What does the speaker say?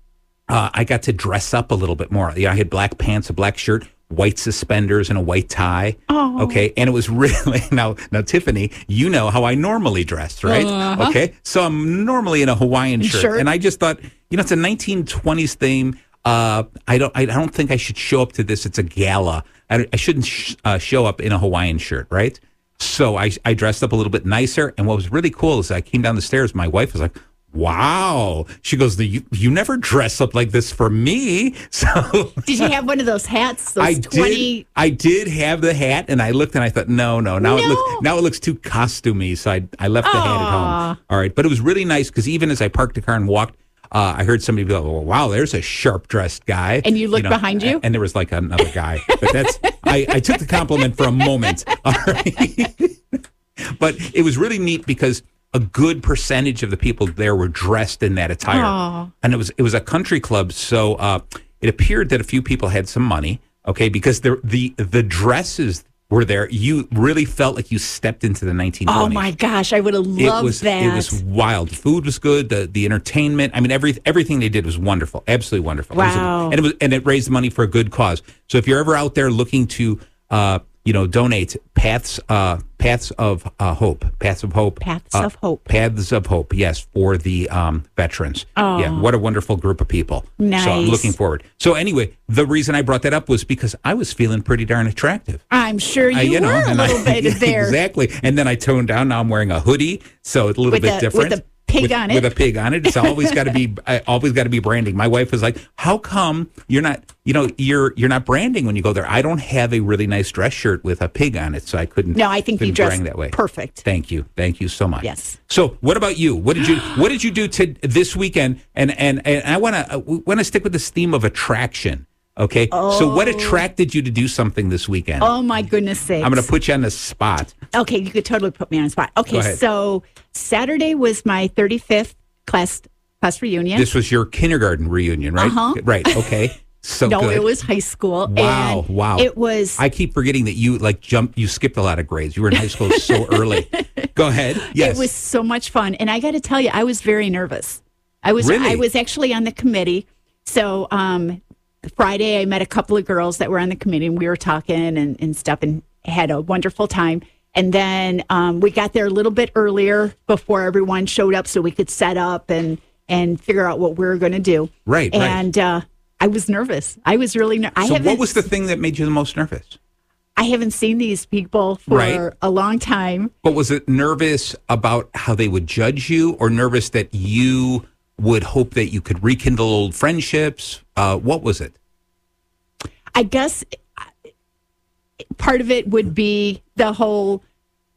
uh, I got to dress up a little bit more. Yeah, I had black pants, a black shirt, white suspenders, and a white tie. Oh. Okay, and it was really now now Tiffany, you know how I normally dress, right? Uh-huh. Okay, so I'm normally in a Hawaiian shirt, Sure. and I just thought, you know, it's a 1920s theme. Uh, I don't I don't think I should show up to this. It's a gala. I, I shouldn't sh- uh, show up in a Hawaiian shirt, right? So I I dressed up a little bit nicer, and what was really cool is I came down the stairs. My wife was like. Wow. She goes, "The- you, you never dress up like this for me. So Did you have one of those hats? Those I 20 did I did have the hat and I looked and I thought, no, no, now it No. looks now it looks too costumey. So I I left the hat at home. All right. But it was really nice because even as I parked the car and walked, uh, I heard somebody go, well, wow, there's a sharp dressed guy. And you looked behind you? a- And there was like another guy. But that's I, I took the compliment for a moment. All right. but it was really neat because a good percentage of the people there were dressed in that attire, and it was it was a country club. So uh, it appeared that a few people had some money. Okay, because the the the dresses were there. You really felt like you stepped into the 1920s. Oh my gosh, I would have It loved was that. it was wild. Food was good. The the entertainment. I mean, every everything they did was wonderful. Absolutely wonderful. It was a- Wow. and it was and it raised money for a good cause. So if you're ever out there looking to uh you know donate, Paths uh Paths of uh, Hope. Paths of Hope. Paths Uh, of Hope. Paths of Hope, yes, for the um, veterans. Oh. Yeah, what a wonderful group of people. So I'm Nice. looking forward. So, anyway, the reason I brought that up was because I was feeling pretty darn attractive. I'm sure you, I- were a and I- little bit there. Exactly. And then I toned down. Now I'm wearing a hoodie, so it's a little With bit a- with different. a pig With- on it. With a pig on it. It's always got to be. I always got to be branding. My wife was like, "How come you're not? You know, you're you're not branding when you go there. I don't have a really nice dress shirt with a pig on it, so I couldn't. No, I think you couldn't dressed brand that way. perfect. Thank you. Thank you so much. Yes. So, what about you? What did you What did you do to this weekend? And and and I want to want to stick with this theme of attraction. Okay. So, what attracted you to do something this weekend? Oh my goodness sakes. I'm going to put you on the spot. Okay, you could totally put me on the spot. Go Okay, ahead. so Saturday was my 35th class class reunion. This was your kindergarten reunion, right? Uh-huh. Right. Okay. So no, good. it was high school. Wow, and wow. It was I keep forgetting that you like jump. You skipped a lot of grades. You were in high school so early. Go ahead. Yes. It was so much fun, and I got to tell you, I was very nervous. I was Really? I was actually on the committee. So um, Friday, I met a couple of girls that were on the committee, and we were talking and, and stuff, and had a wonderful time. And then um, we got there a little bit earlier before everyone showed up, so we could set up and and figure out what we were going to do. Right, right. And Uh, I was nervous. I was really nervous. I so, haven't what was the thing that made you the most nervous? I haven't seen these people for Right. a long time. But was it nervous about how they would judge you, or nervous that you would hope that you could rekindle old friendships? Uh, what was it? I guess uh, part of it would be the whole